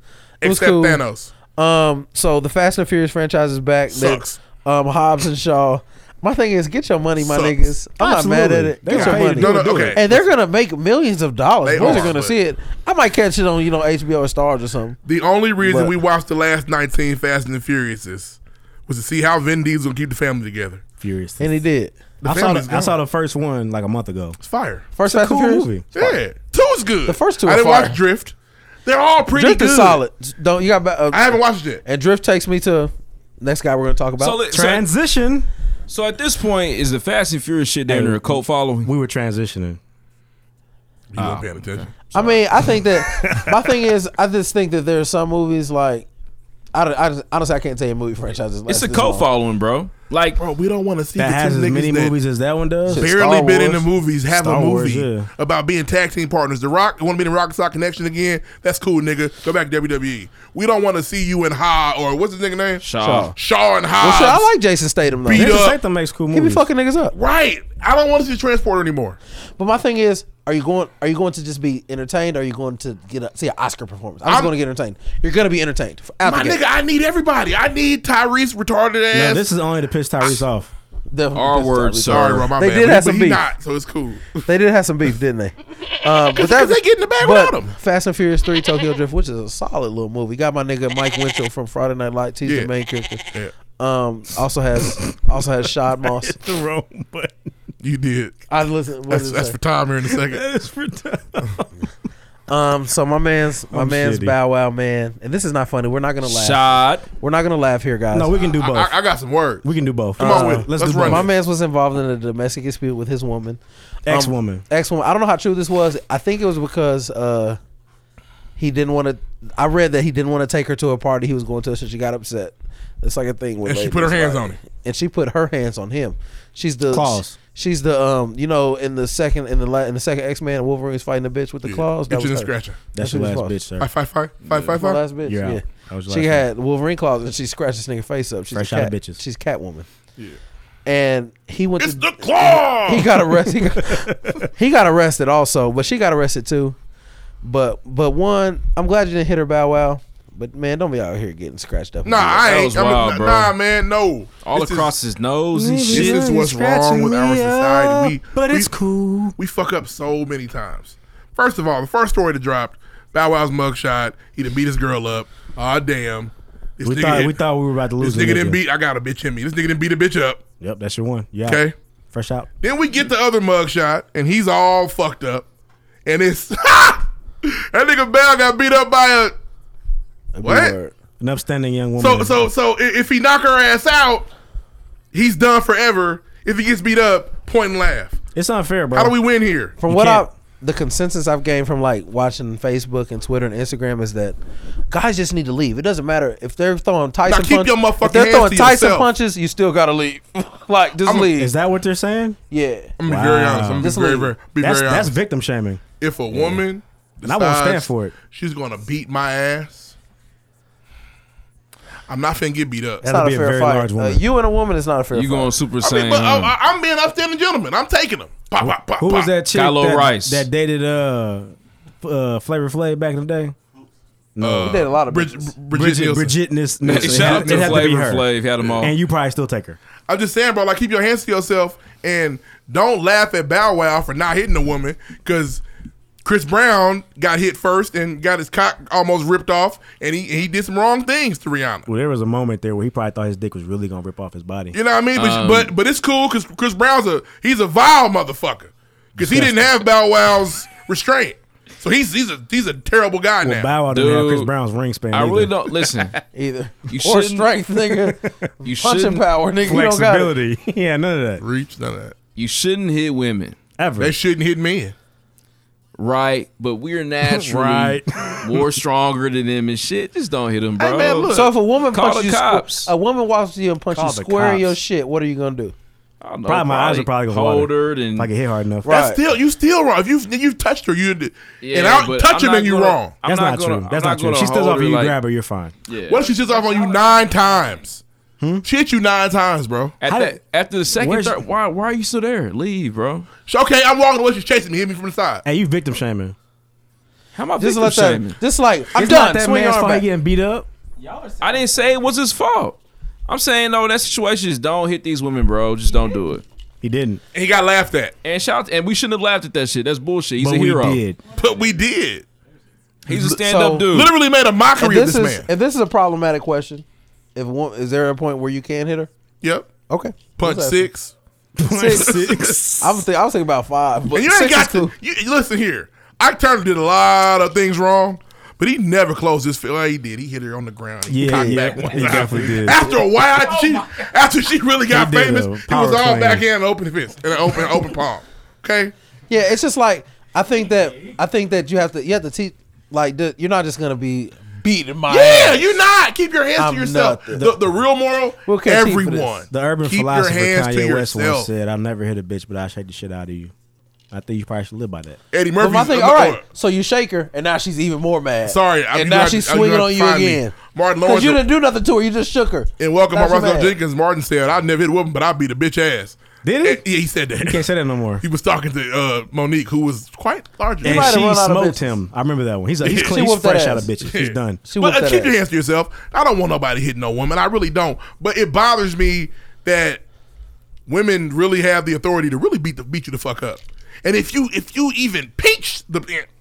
was except cool. Thanos. Um. So the Fast and Furious franchise is back. They- Sucks. Um. Hobbs and Shaw. My thing is, get your money, my Sucks. niggas. I'm not mad at Absolutely. it. They Get got your paid to money. No, no, do it. okay. And they're gonna make millions of dollars. They Boys are, are gonna but- see it. I might catch it on you know HBO or Stars or something. The only reason But- we watched the last 19 Fast and the Furious is, was to see how Vin Diesel keep the family together. Furious. And he did. I saw, family's the, I saw gone. the first one like a month ago. It's fire. First Fast Cool and Furious. movie. Yeah. Two's good. The first two I are didn't fire. watch Drift. They're all pretty Drift good. is solid. Don't you got? ba- Uh, I haven't watched it. And Drift takes me to next guy we're gonna talk about. So, let- so, Transition. so at this point, is the Fast and Furious shit down Hey. there a cult following? We were transitioning. You weren't Uh, paying attention. I mean, I think that my thing is, I just think that there are some movies like I, don't, I just, honestly I can't tell you movie franchises. It's last a this cult long. following, bro. Like, Bro, we don't want to see That the has two as niggas many that movies as that one does. Shit. barely Star been in the Wars. movies have Star a Wars, movie yeah. about being tag team partners. The Rock want to be in the Rock and Sock Connection again. That's cool, nigga. Go back to WWE. We don't want to see you and Ha or what's his nigga name? Shaw. Shaw and Well, Ha. shit, I like Jason Statham though. Beat He up. Jason Statham makes cool movies. be fucking niggas up. right. I don't want to see Transporter anymore. But my thing is, are you going? Are you going to just be entertained? Or are you going to get a, see an Oscar performance? I'm, just I'm- going to get entertained. You're going to be entertained. Out My the gate. nigga, I need everybody. I need Tyrese retarded No, ass. this is only to piss Tyrese off. The- R word, Sorry. Sorry, bro. My They bad. did But- have but some he beef. Not, so it's cool. They did have some beef, didn't they? Um, but that, 'cause they get in the bag but without 'em. Fast and Furious Three: Tokyo Drift, which is a solid little movie, got my nigga Mike Winchell from Friday Night Lights. He's Yeah. the main character. Yeah. Um, also has also has Shad Moss. The wrong button. You did. I listen. What That's, did it that's say? for time here in a second. It's for um, so my man's my I'm man's shitty. Bow Wow man, and this is not funny. We're not gonna laugh. shot. We're not gonna laugh here, guys. No, we can do I, both. I- I got some words. we can do both. Uh, Come on with it. Let's do run both. my man's was involved in a domestic dispute with his woman, Ex woman. ex woman. I don't know how true this was. I think it was because uh, he didn't want to. I read that he didn't want to take her to a party he was going to, so she got upset. It's like a thing with. And she ladies, put her hands like- on it. and she put her hands on him. She's the Claws. sh- She's the um, you know, in the second in the la- in the second X Men, Wolverine's fighting the bitch with the claws. That Itching was and her. scratching. That's who your she last was. bitch, sir. Five, five, five, five, five, That's my five. last bitch. You're out. yeah, That was your she last had Wolverine claws and she scratched this nigga face up. She's Fresh a out cat. of bitches. She's Catwoman. Yeah. And he went. It's to, the claw! He got arrested. He got, he got arrested also, but she got arrested too. But but one, I'm glad you didn't hit her bow wow. But man, don't be out here getting scratched up. Nah, I That ain't. was I'm a- wild, bro. Nah, man, no. All This is- across his nose and This shit. is what's wrong with our society. We, but it's cool. We fuck up so many times. First of all, the first story that dropped, Bow Wow's mugshot. He done beat his girl up. Ah, damn. This We nigga thought done- we thought we were about to this lose. the nigga didn't nigga. beat. I got a bitch in me. This nigga didn't beat a bitch up. Yep, that's your one. Yeah. Okay. Fresh out. Then we get the other mugshot, and he's all fucked up. And it's that nigga Bell got beat up by a what? An upstanding young woman. So so so i- if he knock her ass out, he's done forever. If he gets beat up, point and laugh. it's unfair, bro. How do we win here? From You what I can't- the consensus I've gained from like watching Facebook and Twitter and Instagram is that guys just need to leave. It doesn't matter if they're throwing Tyson keep punches. your motherfucking if they're hands throwing to Tyson yourself. punches, you still gotta leave. like just I'm a- leave. Is that what they're saying? yeah. I'm gonna be very Wow. honest. I'm gonna Just be very, leave. very, be That's very that's honest. victim shaming. if a woman And I won't stand decides for it. she's gonna beat my ass, I'm not finna get beat up. It's not a be a fair very fight. large Uh, woman. you and a woman is not a fair You fight. going Super I mean, Saiyan? but I, one. I, I'm being upstanding gentleman. I'm taking them. Pop, pop, pop, Who pop. was that chick Kylo that, Rice. that dated uh, f- uh Flavor Flav back in the day? Uh, did a lot of Brid- bitches. Brid- Bridget, Nielsen. Bridget Nielsen. Man, shout Nielsen. It out had- to it had be Flavor her. Flav, had 'em all. And you probably still take her. I'm just saying, bro. Like, keep your hands to yourself and don't laugh at Bow Wow for not hitting a woman because Chris Brown got hit first and got his cock almost ripped off, and he he did some wrong things to Rihanna. Well, there was a moment there where he probably thought his dick was really gonna rip off his body. You know what I mean? But but, but it's cool because Chris Brown's a he's a vile motherfucker because he didn't have Bow Wow's restraint, so he's he's a he's a terrible guy Well, now. Bow Wow didn't have Chris Dude, Brown's ring span. I either. really don't listen. either. You or shouldn't- strength, nigga. You Punching shouldn't. power, nigga. You don't got it. flexibility. yeah, none of that Reach none of that. You shouldn't hit women, ever. They shouldn't hit men. right? But we're naturally Right. more stronger than them and shit. Just don't hit them, bro. man, look. So if a woman Call punches the you, squ- cops. a woman walks up to you and punches Call you the square in your cops. shit. What are you gonna do? I don't know, Probably my eyes are probably gonna hold water. her and If I get hit hard enough. Right. That's still you still wrong. If you've you've touched her, you and out but touching I'm not and you gonna- wrong. I'm That's not, gonna- true. I'm That's not true. gonna She stood hold off her you, you like- grab her, you're fine. Yeah. What if she just off on you nine times? She hit you nine times, bro. At How the, did- after the second, Where's- third, why why are you still there? Leave, bro. She, okay, I'm walking away. She's chasing me. Hit me from the side. Hey, you victim shaming. How am I Just victim let shaming? that. Just like I'm It's done. not that Swing your man's arm fault he back. getting beat up. I didn't say it was his fault. I'm saying no, in that situation is don't hit these women, bro. Just don't do it. He didn't. And he got laughed at. And shout and we shouldn't have laughed at that shit. That's bullshit. He's but a we hero. did. But we did. He's a stand up So- dude. Literally made a If mockery this of is this man. if this is a problematic question, if one, is there a point where you can hit her? Yep. Okay, Punch Let's six. ask it. six. I was thinking, I was thinking about five, but And you six ain't got is cool. to. You, you listen here. Ike Turner did a lot of things wrong, but he never closed his field. Well, he did. He hit her on the ground. He Yeah, cocked yeah. back one He time. definitely did. After a while, Oh after, she, after she really got He did famous, a it was power all slam. backhand and open fist and an open open palm. Okay. Yeah, it's just like I think that I think that you have to you have to teach like the, you're not just gonna be beating my Yeah, ass. you're not. Keep your hands I'm to yourself. nothing. The, the real moral, We'll catch heat for this. everyone. The urban keep philosopher your hands to Kanye West once yourself. said, "I'll never hit a bitch, but I will shake the shit out of you." I think you probably should live by that. Eddie But Murphy. my thing, all right. So you shake her, and now she's even more mad. Sorry, I- and you now have to- she's you have swinging to on you find me. again. Martin because Lawrence- you didn't do nothing to her. You just shook her. And welcome Now by she Russell mad. Jenkins. Martin said, "I never hit a woman, but I beat a bitch ass." Did he? And- yeah, he said that. You can't say that no more. He was talking to uh, Monique, who was quite larger. And might have she run out of smoked bitches. him. I remember that one. He's like, he's, She clean, he's whooped that fresh out of ass. bitches. He's done. She but whooped uh, that keep your ass. hands to yourself. I don't want nobody hitting no woman. I really don't. But it bothers me that women really have the authority to really beat the beat you the fuck up. And if you if you even pinch the